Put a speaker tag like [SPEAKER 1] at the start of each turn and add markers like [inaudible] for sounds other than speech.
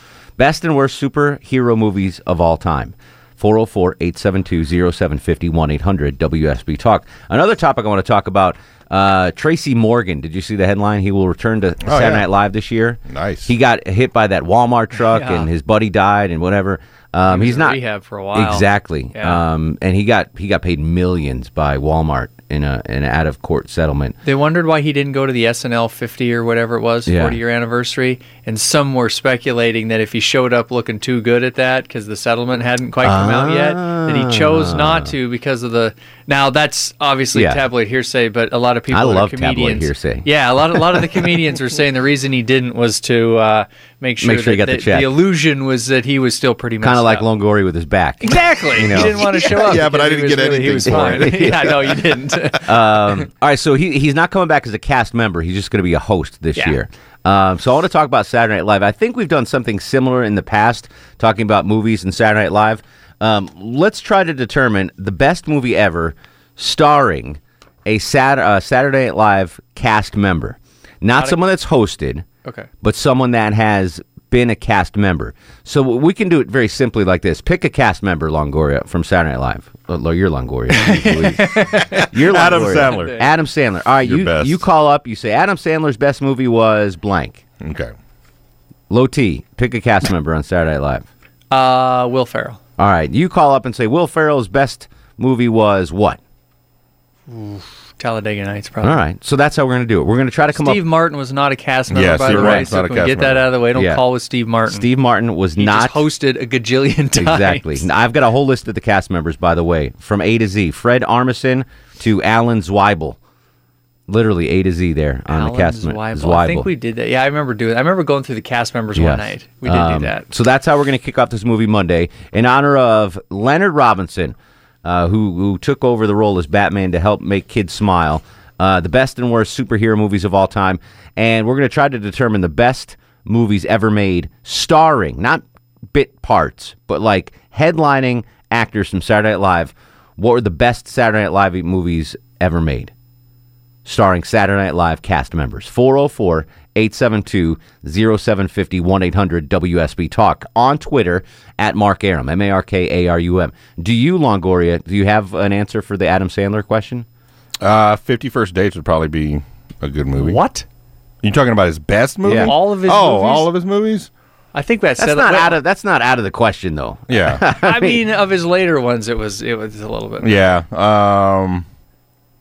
[SPEAKER 1] Best and worst superhero movies of all time. 404 872 0750 800 WSB Talk. Another topic I want to talk about uh, Tracy Morgan. Did you see the headline? He will return to
[SPEAKER 2] Oh,
[SPEAKER 1] Saturday
[SPEAKER 2] yeah.
[SPEAKER 1] Night Live this year.
[SPEAKER 2] Nice.
[SPEAKER 1] He got hit by that Walmart truck
[SPEAKER 3] Yeah.
[SPEAKER 1] and his buddy died and whatever. Um,
[SPEAKER 3] He was
[SPEAKER 1] he's
[SPEAKER 3] in
[SPEAKER 1] not
[SPEAKER 3] rehab for a while.
[SPEAKER 1] Exactly.
[SPEAKER 3] Yeah.
[SPEAKER 1] Um, and he got he got paid millions by Walmart in a in an out of court settlement.
[SPEAKER 3] They wondered why he didn't go to the SNL 50 or whatever it was,
[SPEAKER 1] Yeah.
[SPEAKER 3] 40 year anniversary. And some were speculating that if he showed up looking too good at that because the settlement hadn't quite come out yet, that he chose not to because of the. Now, that's obviously
[SPEAKER 1] Ah. Yeah.
[SPEAKER 3] tabloid hearsay, but a lot of people.
[SPEAKER 1] I
[SPEAKER 3] that are
[SPEAKER 1] love tabloid
[SPEAKER 3] comedians,
[SPEAKER 1] hearsay.
[SPEAKER 3] Yeah, a lot, a lot
[SPEAKER 1] [laughs]
[SPEAKER 3] of the comedians were saying the reason he didn't was to uh, make sure,
[SPEAKER 1] Make sure
[SPEAKER 3] that
[SPEAKER 1] he got the
[SPEAKER 3] that
[SPEAKER 1] check.
[SPEAKER 3] the illusion was that he was still pretty much.
[SPEAKER 1] Kind of like Longoria with his back.
[SPEAKER 3] Exactly.
[SPEAKER 1] You know.
[SPEAKER 3] He didn't want to show up.
[SPEAKER 2] Yeah, but
[SPEAKER 3] because
[SPEAKER 2] I
[SPEAKER 3] he
[SPEAKER 2] didn't
[SPEAKER 3] was
[SPEAKER 2] get
[SPEAKER 3] really- He
[SPEAKER 2] anything
[SPEAKER 3] was
[SPEAKER 2] for
[SPEAKER 3] fine. [laughs]
[SPEAKER 2] it.
[SPEAKER 3] yeah, no, you didn't.
[SPEAKER 2] [laughs]
[SPEAKER 1] Um, [laughs] all right, so he, he's not coming back as a cast member. He's just going to be a host this
[SPEAKER 3] Yeah.
[SPEAKER 1] year. Um, so I want to talk about Saturday Night Live. I think we've done something similar in the past, talking about movies and Saturday Night Live. Um, let's try to determine the best movie ever starring a Sat- uh, Saturday Night Live cast member, not someone that's hosted,
[SPEAKER 3] Okay.
[SPEAKER 1] but someone that has been a cast member. So we can do it very simply like this: pick a cast member, Longoria from Saturday Night Live. Oh, you're Longoria. You're
[SPEAKER 2] Adam
[SPEAKER 1] Longoria.
[SPEAKER 2] Sandler.
[SPEAKER 1] Adam Sandler. All right,
[SPEAKER 2] Your
[SPEAKER 1] you
[SPEAKER 2] best.
[SPEAKER 1] you call up. You say Adam Sandler's best movie was blank.
[SPEAKER 2] Okay.
[SPEAKER 1] Low T. Pick a cast member on Saturday Night Live.
[SPEAKER 3] Uh, Will Ferrell.
[SPEAKER 1] All right, you call up and say Will Ferrell's best movie was what?
[SPEAKER 3] Talladega Nights, probably.
[SPEAKER 1] All right, so that's how we're gonna do it. We're gonna try to come
[SPEAKER 3] Steve
[SPEAKER 1] up.
[SPEAKER 3] Martin was not a cast member,
[SPEAKER 2] Yes,
[SPEAKER 3] by
[SPEAKER 2] you're
[SPEAKER 3] the
[SPEAKER 2] right,
[SPEAKER 3] way.
[SPEAKER 2] it's
[SPEAKER 3] So
[SPEAKER 2] not a
[SPEAKER 3] can we
[SPEAKER 2] cast
[SPEAKER 3] get that
[SPEAKER 2] member.
[SPEAKER 3] out of the way? Don't
[SPEAKER 1] Yeah.
[SPEAKER 3] call with Steve Martin.
[SPEAKER 1] Steve Martin was
[SPEAKER 3] He
[SPEAKER 1] not
[SPEAKER 3] just hosted a gajillion [laughs] times.
[SPEAKER 1] [laughs] Exactly. Now, I've got a whole list of the cast members, by the way, from A to Z. Fred Armisen to Alan Zweibel. Literally A to Z there on
[SPEAKER 3] Alan
[SPEAKER 1] the cast mem-
[SPEAKER 3] Zweibel. I think we did that. Yeah, I remember doing. I remember going through the cast members one
[SPEAKER 1] Yes.
[SPEAKER 3] night. We did
[SPEAKER 1] Um,
[SPEAKER 3] do that.
[SPEAKER 1] So that's how we're going to kick off this movie Monday in honor of Leonard Robinson, uh, who who took over the role as Batman to help make kids smile. Uh, the best and worst superhero movies of all time, and we're going to try to determine the best movies ever made, starring not bit parts, but like headlining actors from Saturday Night Live. What were the best Saturday Night Live movies ever made? starring Saturday Night Live cast members. 404 872 0750 1 800 WSB Talk on Twitter at Mark Aram, M A R K A R U M. Do you, Longoria, do you have an answer for the Adam Sandler question?
[SPEAKER 2] Uh, Fifty First Dates would probably be a good movie.
[SPEAKER 3] What?
[SPEAKER 2] You talking about his best movie?
[SPEAKER 1] Yeah.
[SPEAKER 3] All of his
[SPEAKER 2] Oh,
[SPEAKER 3] movies?
[SPEAKER 2] all of his movies?
[SPEAKER 3] I think that's
[SPEAKER 1] That's not out of that's not out of the question though. [laughs]
[SPEAKER 2] Yeah.
[SPEAKER 3] I mean, of his later ones, it was it was a little bit.
[SPEAKER 2] yeah. Um,